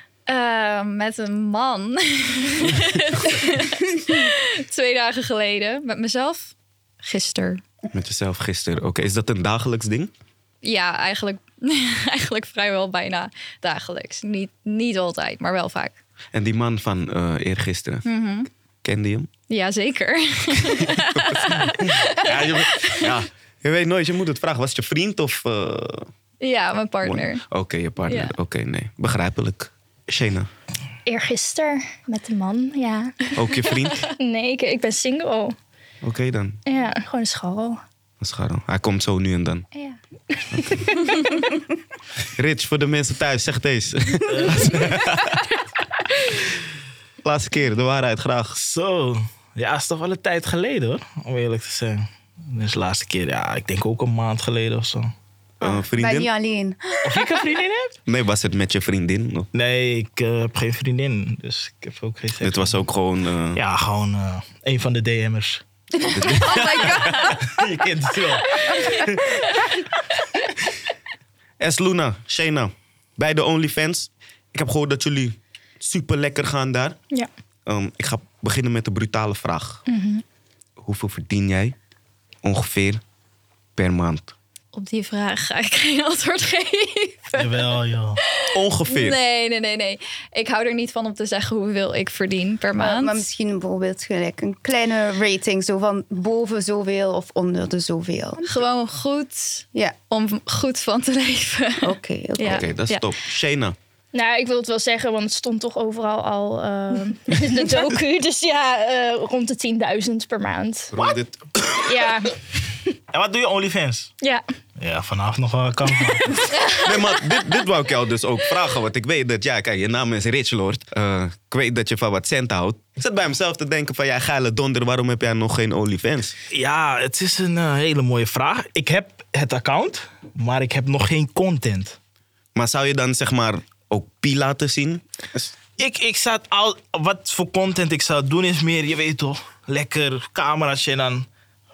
Eh, met een man. Twee dagen geleden. Met mezelf. Gisteren. Met jezelf gisteren. Oké, is dat een dagelijks ding? Ja, eigenlijk, eigenlijk vrijwel bijna dagelijks. Niet, niet altijd, maar wel vaak. En die man van eh eergisteren, Mhm. kende je hem? Jazeker. Ja, je, ja. je weet nooit, je moet het vragen. Was het je vriend of... eh, Ja, mijn partner. Oké, je partner. Ja. Oké, nee. Begrijpelijk. Shena, Eergisteren met een man, ja. ook je vriend? Nee, ik, ik ben single. Oké dan. Ja, gewoon een scharrel. Dat is scharrel. Hij komt zo nu en dan. Ja. Rich, voor de mensen thuis, zeg deze. Laatste keer, de waarheid graag. Zo. Ja, is toch wel een tijd geleden hoor, om eerlijk te zijn. Dat is de laatste keer, ja, ik denk ook een maand geleden of zo. Ah. Eh, Ik ben vriendin? niet alleen. Of ik een vriendin heb? Nee, was het met je vriendin? Of- Nee, ik eh, heb geen vriendin, dus ik heb ook geen seks. Het was ook gewoon... eh, Ja, gewoon eh, een van de DM'ers. Oh my god. Je kent het wel. S. Luna, Shayna, bij de OnlyFans. Ik heb gehoord dat jullie super lekker gaan daar. ja. Ehm, ik ga beginnen met de brutale vraag. Mhm. Hoeveel verdien jij ongeveer per maand? Op die vraag ga ik geen antwoord geven. Jawel, joh. Ongeveer. Nee, nee, nee, nee. Ik hou er niet van om te zeggen hoeveel ik verdien per maand. Maar misschien bijvoorbeeld gelijk een kleine rating. Zo van boven zoveel of onder de zoveel. Gewoon goed Ja, om goed van te leven. oké. oké. Ja. Oké, dat is Ja. top. Shayna, Nou, ik wil het wel zeggen, want het stond toch overal al eh, in de docu. Dus ja, eh, rond de 10.000 per maand. rond dit... Ja, En wat doe je OnlyFans? Ja. Ja, vanaf nog wel kan. maar- Nee, maar dit, dit wou ik jou dus ook vragen. Want ik weet dat, ja, kijk, je naam is Rich Lord. Eh, ik weet dat je van wat cent houdt. Ik zat bij mezelf te denken van, ja, geile donder, waarom heb jij nog geen OnlyFans? ja, het is een eh, hele mooie vraag. Ik heb het account, maar ik heb nog geen content. Maar zou je dan, zeg maar, ook Pi laten zien? Dus- Ik, ik zat al, wat voor content ik zou doen is meer, je weet toch, lekker cameraatje en dan